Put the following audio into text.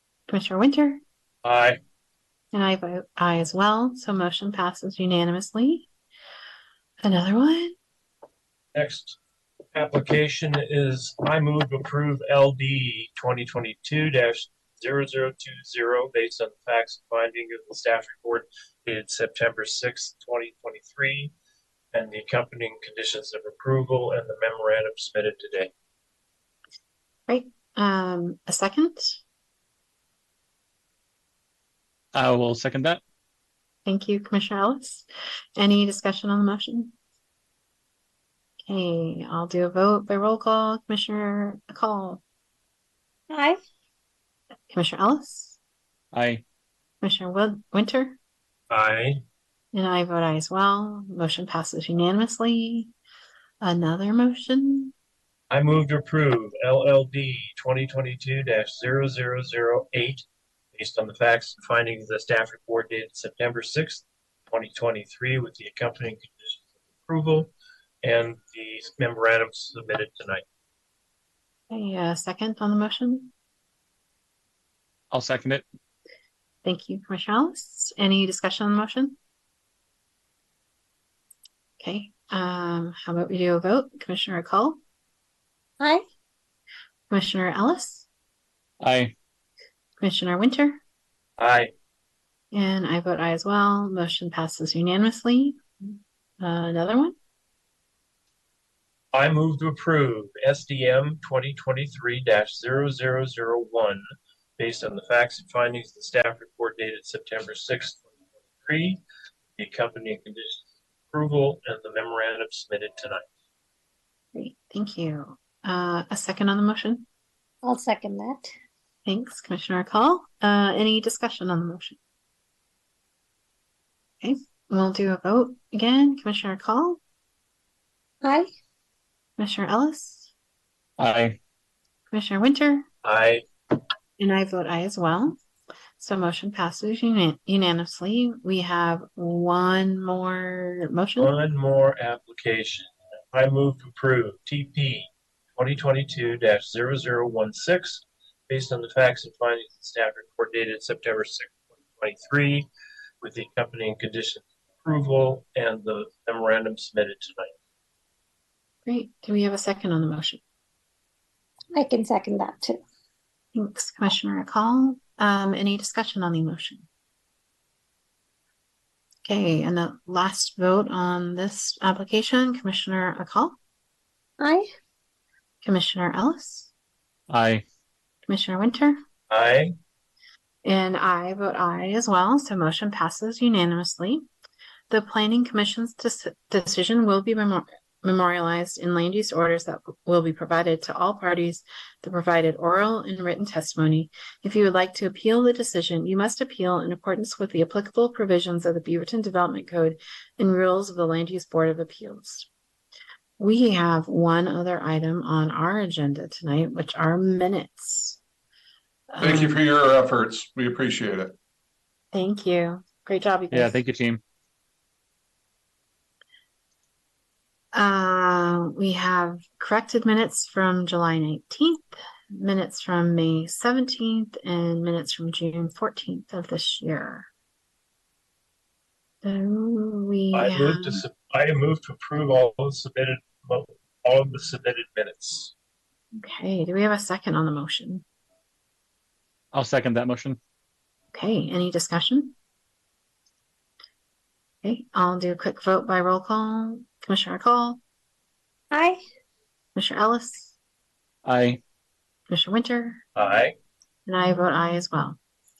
Commissioner Winter, Aye. and I vote aye as well, so motion passes unanimously. Another one, Next application is I move approve LD twenty twenty-two 20 based on the facts and finding of the staff report dated September sixth, twenty twenty-three, and the accompanying conditions of approval and the memorandum submitted today. um, a second, I will second that. thank you, Commissioner Ellis. Any discussion on the motion? Okay, I'll do a vote by roll call, Commissioner Call, Aye. Commissioner Ellis, Aye. Commissioner Win- Winter, Aye. and I vote aye as well, motion passes unanimously. Another motion, I move to approve LLD twenty twenty-two 8 based on the facts and findings of the staff report dated September sixth, twenty twenty-three, with the accompanying conditions of approval and the memorandum submitted tonight. a uh, second on the motion? I'll second it. Thank you, Commissioner Ellis. Any discussion on the motion? Okay, um, how about we do a vote? Commissioner Call, Aye. Commissioner Ellis, Aye. Commissioner Winter, Aye. and I vote aye as well. Motion passes unanimously. Uh, Another one? I move to approve SDM twenty twenty-three one based on the facts and findings of the staff report dated September sixth, twenty twenty-three, the accompanying conditions of approval and the memorandum submitted tonight. Great, thank you. Uh, a second on the motion? I'll second that. Thanks, Commissioner Call. Uh, any discussion on the motion? Okay, we'll do a vote again. Commissioner Call, Aye. Commissioner Ellis, Aye. Commissioner Winter, Aye. And I vote aye as well. So motion passes unan- unanimously. We have one more motion. One more application. I move to approve TP twenty twenty-two 16 based on the facts and findings of the staff report dated September sixth, twenty twenty-three, with the accompanying conditions of approval and the memorandum submitted tonight. Great. Do we have a second on the motion? I can second that too. Thanks, Commissioner Call. Um, any discussion on the motion? Okay, and the last vote on this application, Commissioner Akal, Aye. Commissioner Ellis, Aye. Commissioner Winter, Aye. And I vote aye as well, so motion passes unanimously. The planning commission's deci- decision will be memor- memorialized in land use orders that will be provided to all parties that provided oral and written testimony. If you would like to appeal the decision, you must appeal in accordance with the applicable provisions of the Beaverton Development Code and rules of the Land Use Board of Appeals. We have one other item on our agenda tonight, which are minutes. Thank you Um, for your efforts. We appreciate it. Thank you. Great job, you guys. Yeah, thank you, team. Uh, we have corrected minutes from July nineteenth, minutes from May seventeenth, and minutes from June fourteenth of this year. So we I move to, have- sub- I move to approve all of the submitted, mo- all of the submitted minutes. okay, do we have a second on the motion? I'll second that motion. Okay, any discussion? Okay, I'll do a quick vote by roll call. Commissioner Call, Aye. Commissioner Ellis, Aye. Commissioner Winter, Aye. And I vote aye as well.